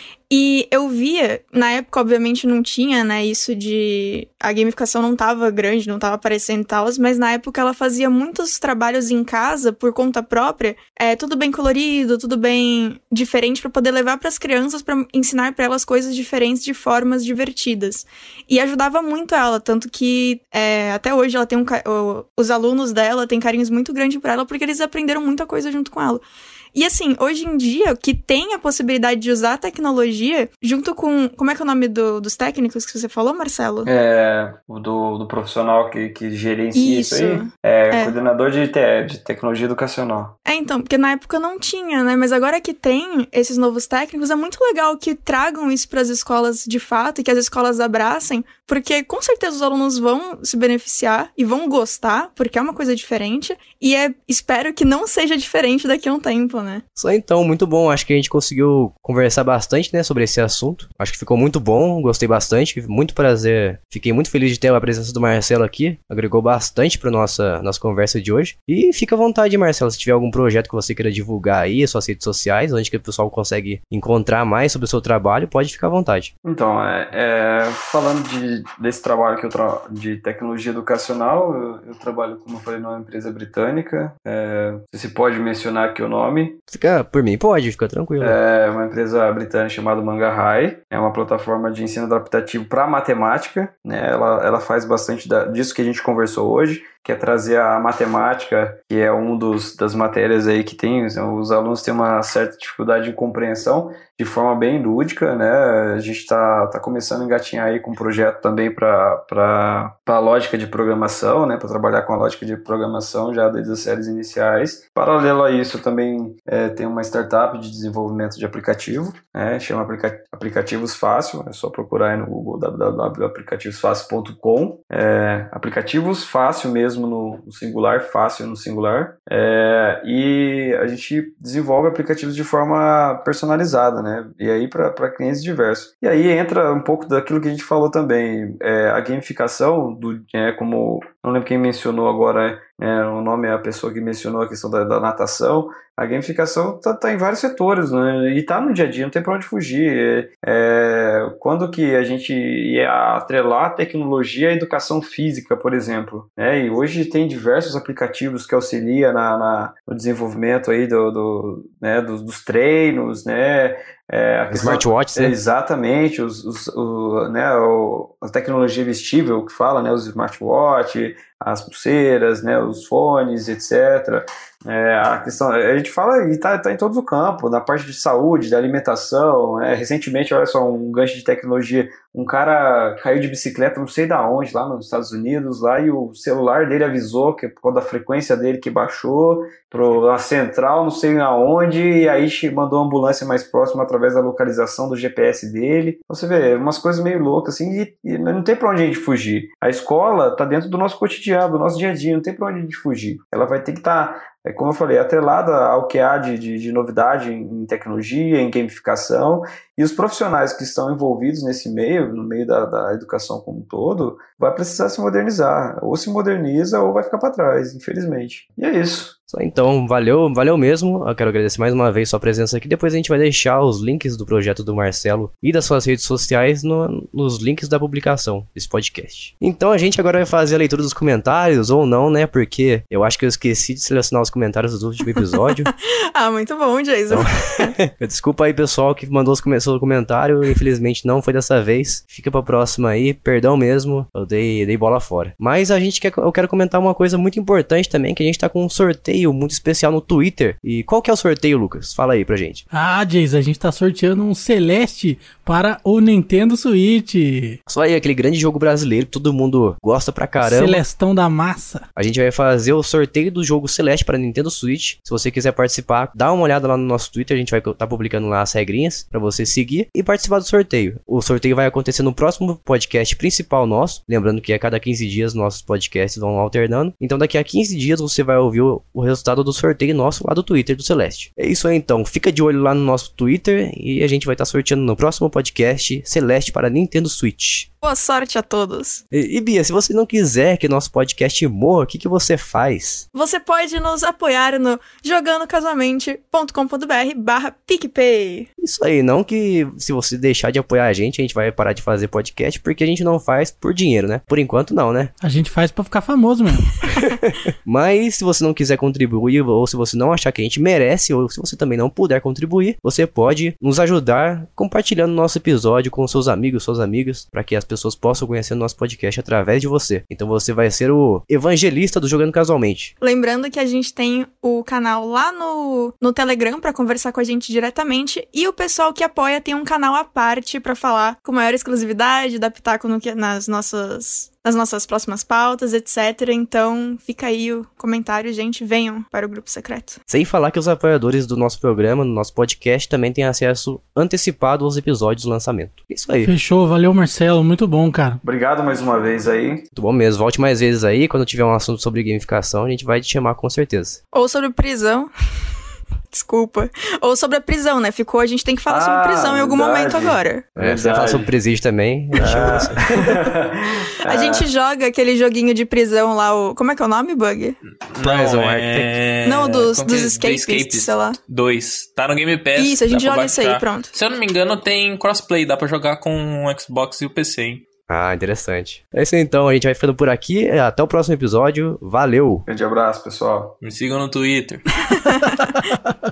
E eu via, na época, obviamente, não tinha, né, isso de. A gamificação não tava grande, não tava aparecendo e tal, mas na época ela fazia muitos trabalhos em casa por conta própria, é, tudo bem colorido, tudo bem diferente para poder levar para as crianças para ensinar para elas coisas diferentes de formas divertidas. E ajudava muito ela, tanto que é, até hoje ela tem um. Os alunos dela têm carinhos muito grandes para ela porque eles aprenderam muita coisa junto com ela. E assim, hoje em dia, que tem a possibilidade de usar a tecnologia, junto com. Como é que é o nome do, dos técnicos que você falou, Marcelo? É. O do, do profissional que, que gerencia isso, isso aí. É, é, coordenador de, te, de tecnologia educacional. É, então, porque na época não tinha, né? Mas agora que tem esses novos técnicos, é muito legal que tragam isso para as escolas de fato e que as escolas abracem, porque com certeza os alunos vão se beneficiar e vão gostar, porque é uma coisa diferente. E é, espero que não seja diferente daqui a um tempo, né? Só então, muito bom. Acho que a gente conseguiu conversar bastante, né, sobre esse assunto. Acho que ficou muito bom, gostei bastante, muito prazer. Fiquei muito feliz de ter a presença do Marcelo aqui, agregou bastante para nossa nossa conversa de hoje. E fica à vontade, Marcelo, se tiver algum projeto que você queira divulgar aí, suas redes sociais, onde que o pessoal consegue encontrar mais sobre o seu trabalho, pode ficar à vontade. Então, é, é falando de, desse trabalho que eu tra de tecnologia educacional, eu, eu, trabalho, como eu falei, numa empresa britânica. É, você pode mencionar aqui o nome? Fica, por mim, pode, fica tranquilo. É uma empresa britânica chamada Manga High. É uma plataforma de ensino adaptativo para matemática. Né? Ela, ela faz bastante da, disso que a gente conversou hoje que é trazer a matemática, que é um dos das matérias aí que tem, os alunos têm uma certa dificuldade de compreensão, de forma bem lúdica, né? A gente está tá começando a engatinhar aí com um projeto também para a lógica de programação, né? Para trabalhar com a lógica de programação já desde as séries iniciais. Paralelo a isso, também é, tem uma startup de desenvolvimento de aplicativo, né? Chama aplica Aplicativos Fácil, é só procurar aí no Google www.aplicativosfácil.com. É, aplicativos Fácil mesmo no, singular, fácil no singular. É, e a gente desenvolve aplicativos de forma personalizada, né? E aí para clientes diversos. E aí entra um pouco daquilo que a gente falou também, é, a gamificação, do, é, como não lembro quem mencionou agora, é, o nome é a pessoa que mencionou a questão da, da natação. A gamificação está tá em vários setores, né? E está no dia a dia, não tem para onde fugir. É, é, quando que a gente ia atrelar a tecnologia à educação física, por exemplo, né? E hoje tem diversos aplicativos que auxiliam na, na no desenvolvimento aí do, do né, dos, dos treinos, né? É, a questão- Smartwatches, né? Exatamente, os, os- o, né, o- a tecnologia vestível que fala, né, os smartwatch, as pulseiras, né, os fones, etc. É, a questão, a gente fala e tá, tá em todo o campo, na parte de saúde, da alimentação. né? Recentemente, olha só, um gancho de tecnologia, um cara caiu de bicicleta, não sei da onde, lá nos Estados Unidos, lá e o celular dele avisou que por causa da frequência dele que baixou para a central, não sei aonde, e aí mandou a ambulância mais próxima através da localização do GPS dele. Você vê, umas coisas meio loucas assim, e, e não tem para onde a gente fugir. A escola tá dentro do nosso cotidiano, do nosso dia a dia, não tem para onde a gente fugir. Ela vai ter que estar é como eu falei, atrelada ao que há de, de, de novidade em, em tecnologia, em gamificação, e os profissionais que estão envolvidos nesse meio, no meio da, da educação como um todo, vai precisar se modernizar. Ou se moderniza ou vai ficar para trás, infelizmente. E é isso. Só Então, valeu, valeu mesmo. Eu quero agradecer mais uma vez sua presença aqui. Depois a gente vai deixar os links do projeto do Marcelo e das suas redes sociais no- nos links da publicação desse podcast. Então a gente agora vai fazer a leitura dos comentários, ou não, né? Porque eu acho que eu esqueci de selecionar os comentários do último episódio. Ah, muito bom, Jason. Desculpa aí, pessoal, que mandou os come- seu comentário. Infelizmente não foi dessa vez. Fica pra próxima aí. Perdão mesmo. Eu dei, dei bola fora. Mas a gente quer, eu quero comentar uma coisa muito importante também, que a gente tá com um sorteio muito especial no Twitter. E qual que é o sorteio, Lucas? Fala aí pra gente. Ah, Jason, a gente tá sorteando um Celeste para o Nintendo Switch. Só aí aquele grande jogo brasileiro que todo mundo gosta pra caramba. Celestão da massa. A gente vai fazer o sorteio do jogo Celeste para Nintendo Switch. Se você quiser participar, dá uma olhada lá no nosso Twitter, a gente vai estar publicando lá as regrinhas para você seguir e participar do sorteio. O sorteio vai acontecer no próximo podcast principal nosso, lembrando que a cada 15 dias nossos podcasts vão alternando. Então daqui a 15 dias você vai ouvir o, resultado do sorteio nosso lá do Twitter do Celeste. É isso aí então, fica de olho lá no nosso Twitter e a gente vai estar sorteando no próximo podcast Celeste para Nintendo Switch. Boa sorte a todos. E, e Bia, se você não quiser que nosso podcast morra, o que, que você faz? Você pode nos apoiar no jogandocasualmente.com.br barra PicPay. Isso aí, não que se você deixar de apoiar a gente, a gente vai parar de fazer podcast, porque a gente não faz por dinheiro, né? Por enquanto não, né? A gente faz pra ficar famoso mesmo. Mas se você não quiser contribuir, ou se você não achar que a gente merece, ou se você também não puder contribuir, você pode nos ajudar compartilhando nosso episódio com seus amigos, suas amigas, para que as pessoas possam conhecer o nosso podcast através de você. Então você vai ser o evangelista do Jogando Casualmente. Lembrando que a gente tem o canal lá no, no Telegram pra conversar com a gente diretamente e o pessoal que apoia tem um canal à parte pra falar com maior exclusividade, dar pitaco no que, nas nossas nas nossas próximas pautas, etc. Então, fica aí o comentário, gente, venham para o grupo secreto. Sem falar que os apoiadores do nosso programa, no nosso podcast, também têm acesso antecipado aos episódios do lançamento. Isso aí. Fechou, valeu Marcelo, muito bom, cara. Obrigado mais uma vez aí. Muito bom mesmo. Volte mais vezes aí. Quando tiver um assunto sobre gamificação, a gente vai te chamar com certeza. Ou sobre prisão. Desculpa. Ou sobre a prisão, né? Ficou, a gente tem que falar Ah, sobre prisão em algum verdade. momento agora. É, você vai falar sobre presídio também. a gente chama você. A gente joga aquele joguinho de prisão lá, o. Como é que é o nome, Bug? Prison Não, Architect. é... Não, dos, como dos é? escapists, sei lá. 2. Tá no Game Pass. Isso, a gente joga isso aí, pronto. Se eu não me engano, tem crossplay, dá pra jogar com o Xbox e o PC, hein? Ah, interessante. É isso aí, então. A gente vai ficando por aqui. Até o próximo episódio. Valeu! Grande abraço, pessoal. Me sigam no Twitter.